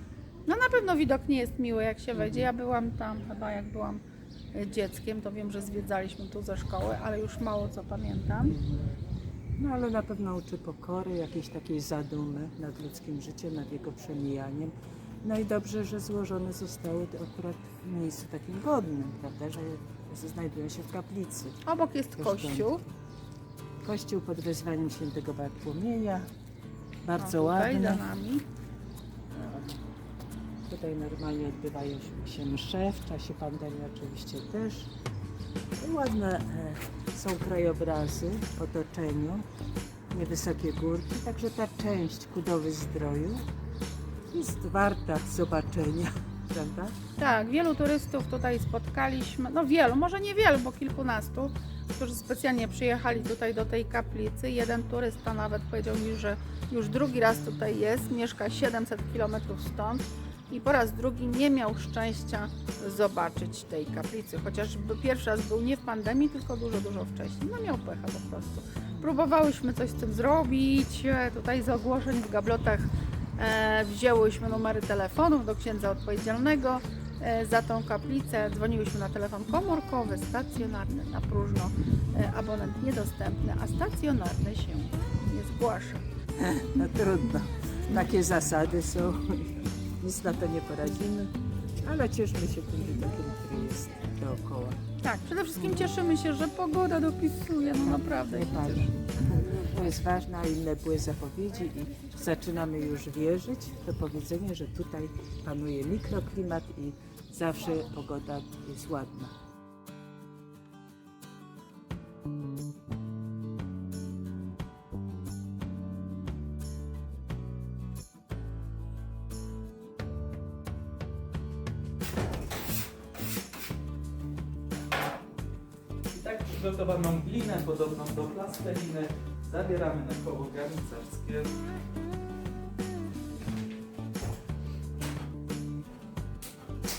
No na pewno widok nie jest miły, jak się wejdzie. Ja byłam tam chyba jak byłam e, dzieckiem, to wiem, że zwiedzaliśmy tu ze szkoły, ale już mało co pamiętam. No ale na pewno uczy pokory, jakiejś takiej zadumy nad ludzkim życiem, nad jego przemijaniem. No i dobrze, że złożone zostały akurat w miejscu takim godnym, prawda, że znajdują się w kaplicy. Obok jest kościół. Kościół pod wezwaniem świętego Bartłomieja, bardzo O, za ładny. nami. Tutaj normalnie odbywają się msze, w czasie pandemii oczywiście też. Ładne e, są krajobrazy w otoczeniu, niewysokie górki, także ta część Kudowy Zdroju jest warta zobaczenia, prawda? Tak, wielu turystów tutaj spotkaliśmy. No wielu, może nie wielu, bo kilkunastu, którzy specjalnie przyjechali tutaj do tej kaplicy. Jeden turysta nawet powiedział mi, że już drugi raz tutaj jest, mieszka 700 km stąd i po raz drugi nie miał szczęścia zobaczyć tej kaplicy, chociaż pierwszy raz był nie w pandemii, tylko dużo, dużo wcześniej. No miał pecha po prostu. Próbowałyśmy coś z tym zrobić, e, tutaj z ogłoszeń w gablotach e, wzięłyśmy numery telefonów do księdza odpowiedzialnego e, za tą kaplicę, dzwoniłyśmy na telefon komórkowy, stacjonarny, na próżno, e, abonent niedostępny, a stacjonarny się nie zgłasza. No trudno. Takie zasady są. Nic na to nie poradzimy, ale cieszmy się tym widokiem, który jest dookoła. Tak, przede wszystkim cieszymy się, że pogoda dopisuje, no naprawdę. się Najbardziej. cieszymy. To jest ważne, a inne były zapowiedzi i zaczynamy już wierzyć w to powiedzenie, że tutaj panuje mikroklimat i zawsze pogoda jest ładna. Przygotowaną glinę podobną do plasteliny zabieramy na koło garncarskie.